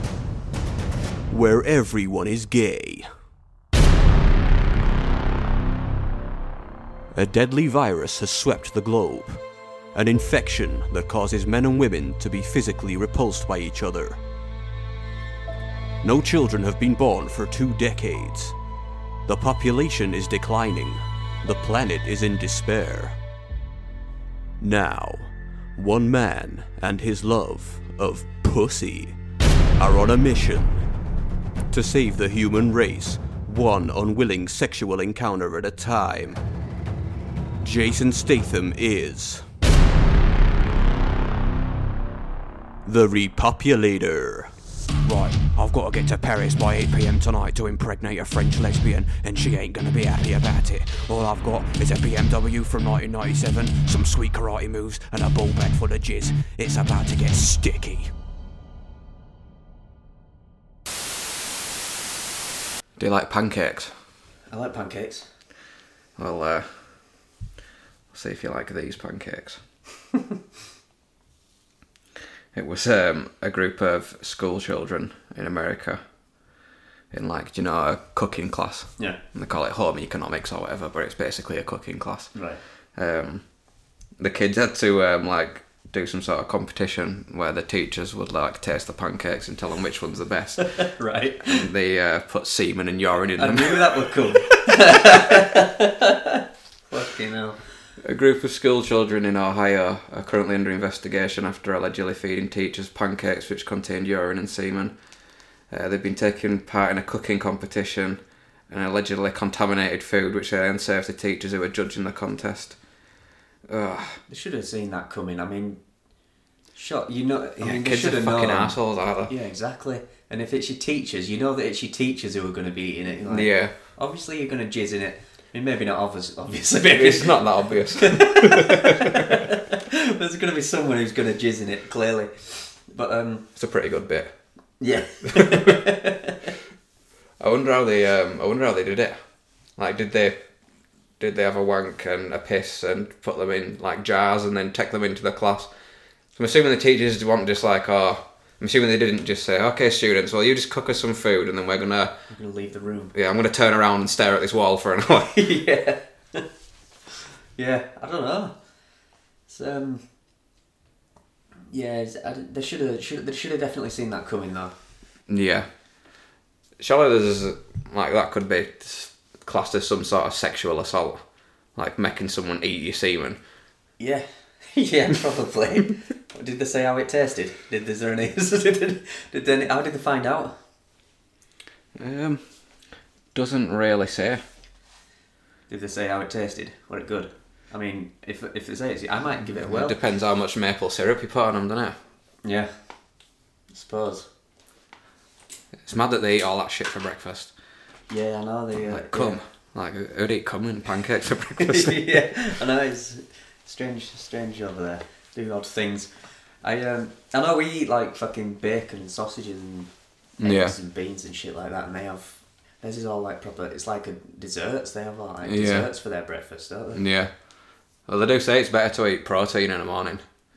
where everyone is gay. A deadly virus has swept the globe, an infection that causes men and women to be physically repulsed by each other. No children have been born for two decades. The population is declining. The planet is in despair. Now, one man and his love of pussy are on a mission to save the human race, one unwilling sexual encounter at a time. Jason Statham is the repopulator. Right, I've got to get to Paris by 8 pm tonight to impregnate a French lesbian, and she ain't gonna be happy about it. All I've got is a BMW from 1997, some sweet karate moves, and a ball bag full of jizz. It's about to get sticky. Do you like pancakes? I like pancakes. Well, uh, see if you like these pancakes. it was um, a group of school children in America in, like, do you know, a cooking class. Yeah. And they call it home economics or whatever, but it's basically a cooking class. Right. um, the kids had to um, like do some sort of competition where the teachers would like taste the pancakes and tell them which one's the best. Right. And they uh, put semen and urine in I them. knew that would come. Fucking hell. A group of school children in Ohio are currently under investigation after allegedly feeding teachers pancakes which contained urine and semen. Uh, they've been taking part in a cooking competition and allegedly contaminated food which they then served to teachers who were judging the contest. Ugh. They should have seen that coming. I mean, shot. You know. I mean, they kids should are have fucking known. assholes, aren't they? Yeah, exactly. And if it's your teachers, you know that it's your teachers who are going to be eating it. Like, yeah. Obviously, you're going to jizz in it. I mean, maybe not obvious, obviously. Maybe It's not that obvious. there's going to be someone who's going to jizz in it. Clearly, but um, It's a pretty good bit. yeah. I wonder how they. Um, I wonder how they did it. Like, did they, did they have a wank and a piss and put them in like jars and then take them into the class? So I'm assuming the teachers weren't just like, oh, I'm assuming they didn't just say, okay, students, well, you just cook us some food and then we're gonna, I'm going to leave the room. yeah, I'm gonna turn around and stare at this wall for an hour. yeah. Yeah, I don't know. It's, um, yeah, it's, I, don't- they should have should they should have definitely seen that coming though. Yeah. Surely there's like that could be s- classed as some sort of sexual assault, like making someone eat your semen. Yeah, yeah, probably. did they say how it tasted? Did is there any? did, did they, how did they find out? Um, doesn't really say. Did they say how it tasted? Were it good? I mean, if if they say it's, I might give it a whirl. it depends how much maple syrup you put on them, doesn't it? Yeah, I suppose. It's mad that they eat all that shit for breakfast. Yeah, I know they uh, Like cum. Like who'd eat cum and pancakes for breakfast? Yeah. yeah, I know it's strange, strange over there. Do odd things. I um, I know we eat like fucking bacon and sausages and eggs Yeah. and beans and shit like that, and they have. This is all like proper. It's like a desserts. They have like Yeah. Mm. desserts for their breakfast, don't they? yeah. Well, they do say it's better to eat protein in the morning.